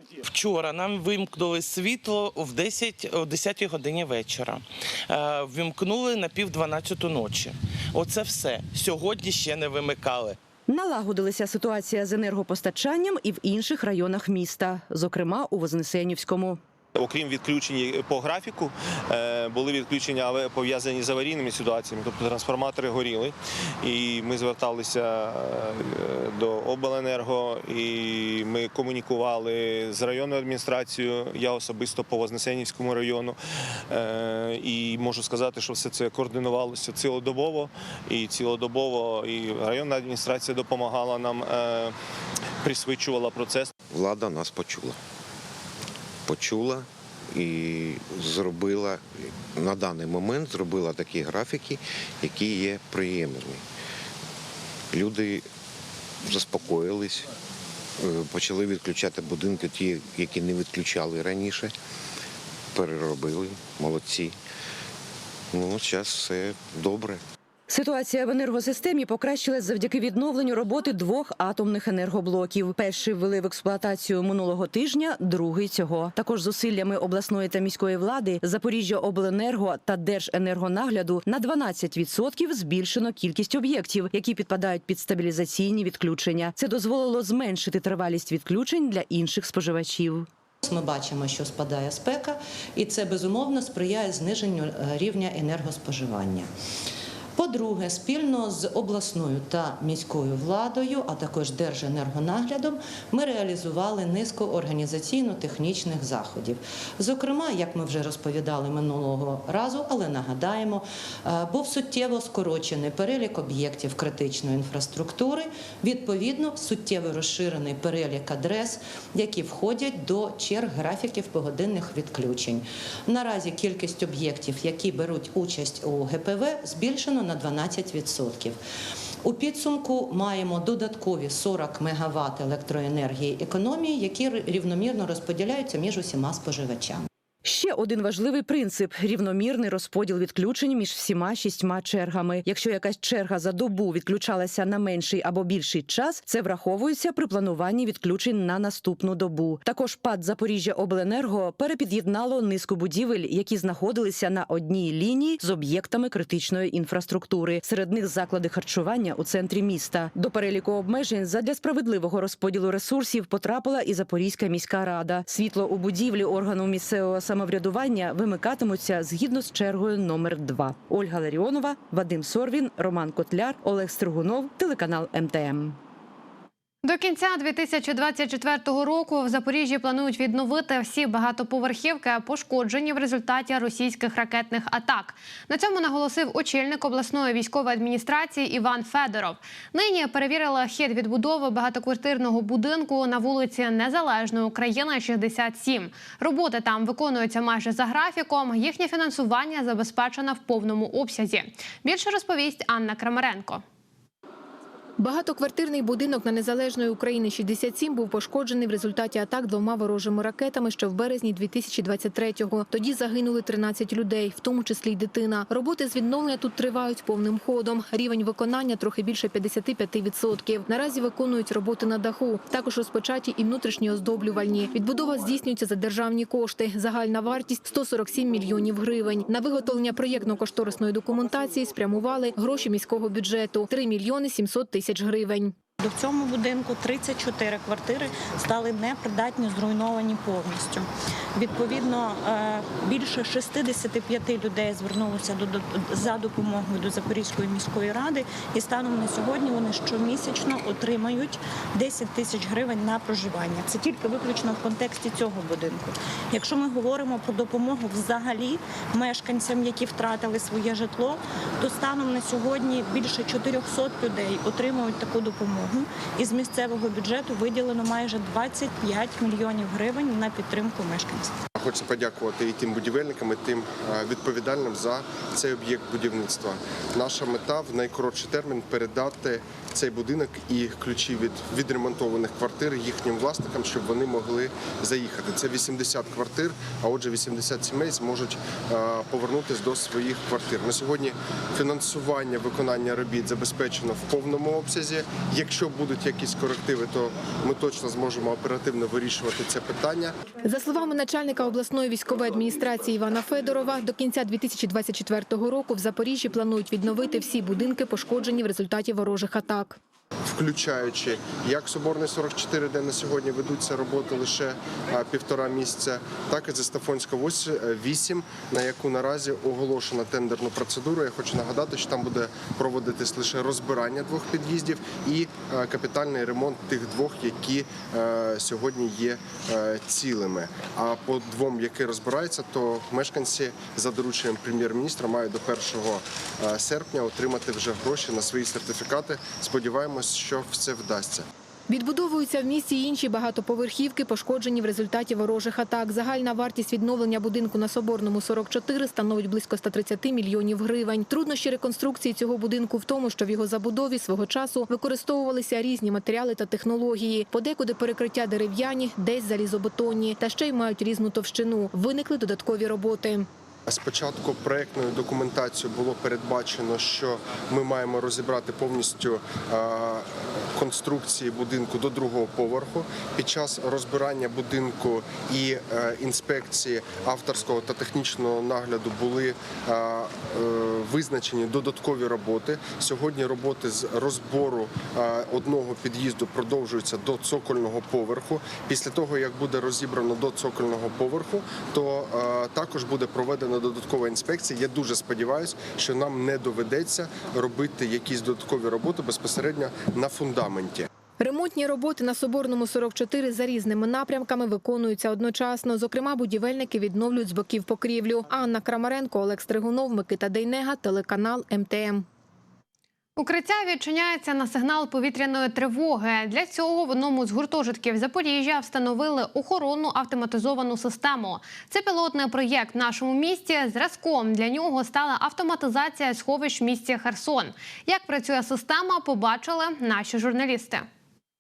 Вчора нам вимкнули світло в 10, о 10 годині вечора. Е, Вимкнули на пів 12 ночі. Оце все. Сьогодні ще не вимикали. Налагодилася ситуація з енергопостачанням і в інших районах міста, зокрема у Вознесенівському. Окрім відключень по графіку, е, були відключення але пов'язані з аварійними ситуаціями, тобто трансформатори горіли. І ми зверталися е, до обленерго, і ми комунікували з районною адміністрацією. Я особисто по Вознесенівському району. Е, І можу сказати, що все це координувалося цілодобово. І цілодобово і районна адміністрація допомагала нам, присвичувала процес. влада нас почула. Почула і зробила на даний момент зробила такі графіки, які є приємними. Люди заспокоїлись, е, почали відключати будинки, ті, які не відключали раніше, переробили, молодці. Ну, зараз все добре. Ситуація в енергосистемі покращилась завдяки відновленню роботи двох атомних енергоблоків. Перший ввели в експлуатацію минулого тижня, другий цього. Також зусиллями обласної та міської влади Запоріжжя Обленерго та Держенергонагляду на 12% збільшено кількість об'єктів, які підпадають під стабілізаційні відключення. Це дозволило зменшити тривалість відключень для інших споживачів. Ми бачимо, що спадає спека, і це безумовно сприяє зниженню е, рівня енергоспоживання. По-друге, спільно з обласною та міською владою, а також Держенергонаглядом, ми реалізували низку організаційно-технічних заходів. Зокрема, як ми вже розповідали минулого разу, але нагадаємо, е, був суттєво скорочений перелік об'єктів критичної інфраструктури, відповідно, суттєво розширений перелік адрес, які входять до черг графіків погодинних відключень. Наразі кількість об'єктів, які беруть участь у ГПВ, збільшено на 12%. У підсумку маємо додаткові 40 МВт електроенергії економії, які рівномірно розподіляються між усіма споживачами. Ще один важливий принцип рівномірний розподіл відключень між всіма шістьма чергами. Якщо якась черга за добу відключалася на менший або більший час, це враховується при плануванні відключень на наступну добу. Також ПАД Запоріжжя Обленерго перепід'єднало низку будівель, які знаходилися на одній лінії з об'єктами критичної інфраструктури. Серед них заклади харчування у центрі міста. До переліку обмежень задля справедливого розподілу ресурсів потрапила і Запорізька міська рада. Світло у будівлі органу місцевого самоврядування вимикатимуться згідно з чергою номер 2 Ольга Ларіонова, Вадим Сорвін, Роман Котляр, Олег Стригунов, телеканал МТМ. До кінця 2024 року в Запоріжжі планують відновити всі багатоповерхівки, пошкоджені в результаті російських ракетних атак. На цьому наголосив очільник обласної військової адміністрації Іван Федоров. Нині перевірили хід відбудови багатоквартирного будинку на вулиці Незалежної України, 67. Роботи там виконуються майже за графіком. Їхнє фінансування забезпечено в повному обсязі. Більше розповість Анна Крамаренко. Багатоквартирний будинок на незалежної України 67 був пошкоджений в результаті атак двома ворожими ракетами ще в березні 2023-го. Тоді загинули 13 людей, в тому числі й дитина. Роботи з відновлення тут тривають повним ходом. Рівень виконання трохи більше 55%. Наразі виконують роботи на даху. Також розпочаті і внутрішні оздоблювальні. Відбудова здійснюється за державні кошти. Загальна вартість 147 мільйонів гривень. На виготовлення проєктно-кошторисної документації спрямували гроші міського бюджету 3 мільйони 700 тисяч гривень. В цьому будинку 34 квартири стали непридатні, зруйновані повністю. Відповідно, е, більше 65 людей до- за допомогою до Запорізької міської ради, і станом на сьогодні вони щомісячно отримають 10 тисяч гривень на проживання. Це тільки виключно в контексті цього будинку. Якщо ми говоримо про допомогу взагалі мешканцям, які втратили своє житло, то станом на сьогодні більше 400 людей отримують таку допомогу. І Із місцевого бюджету виділено майже 25 мільйонів гривень на підтримку мешканців. Хочу подякувати і тим будівельникам, і тим е, відповідальним за цей об'єкт будівництва. Наша мета в найкоротший термін передати цей будинок і ключі від відремонтованих квартир їхнім власникам, щоб вони могли заїхати. Це 80 квартир, а отже, 80 сімей зможуть е, повернутися до своїх квартир. На сьогодні фінансування виконання робіт забезпечено в повному обсязі. Якщо будуть якісь корективи, то ми точно зможемо оперативно вирішувати це питання. За словами начальника обласної військової адміністрації Івана Федорова, до кінця 2024 року в Запоріжжі планують відновити всі будинки, пошкоджені в результаті ворожих атак. Включаючи як Соборний 44, де на сьогодні ведуться роботи лише півтора місяця, так і Застафонська 8, на яку наразі оголошена тендерну процедуру. Я хочу нагадати, що там буде проводитись лише розбирання двох під'їздів і капітальний ремонт тих двох, які е, сьогодні є е, цілими. А по двом, які розбираються, то мешканці за дорученням прем'єр-міністра мають до 1 е, серпня отримати вже гроші на свої сертифікати. Сподіваємось, що все вдасться. Відбудовуються в місті інші багатоповерхівки, пошкоджені в результаті ворожих атак. Загальна вартість відновлення будинку на Соборному 44 становить близько 130 мільйонів гривень. Труднощі реконструкції цього будинку в тому, що в його забудові свого часу використовувалися різні матеріали та технології. Подекуди перекриття дерев'яні, десь залізобетонні, та ще й мають різну товщину. Виникли додаткові роботи. Спочатку проектною документацією було передбачено, що ми маємо розібрати повністю конструкції будинку до другого поверху. Під час розбирання будинку і е, інспекції авторського та технічного нагляду були е, визначені додаткові роботи. Сьогодні роботи з розбору одного під'їзду продовжуються до цокольного поверху. Після того, як буде розібрано до цокольного поверху, то також буде додаткова інспекція. Я дуже сподіваюся, що нам не доведеться робити якісь додаткові роботи безпосередньо на фундаменті. Ремонтні роботи на Соборному 44 за різними напрямками виконуються одночасно. Зокрема, будівельники відновлюють з боків покрівлю. Анна Крамаренко, Олег Стригунов, Микита Дейнега, телеканал МТМ. Укриття відчиняється на сигнал повітряної тривоги. Для цього в одному з гуртожитків Запоріжжя встановили охоронну автоматизовану систему. Це пілотний проєкт в нашому місті. Зразком для нього стала автоматизація сховищ в місті Херсон. Як працює система, побачили наші журналісти.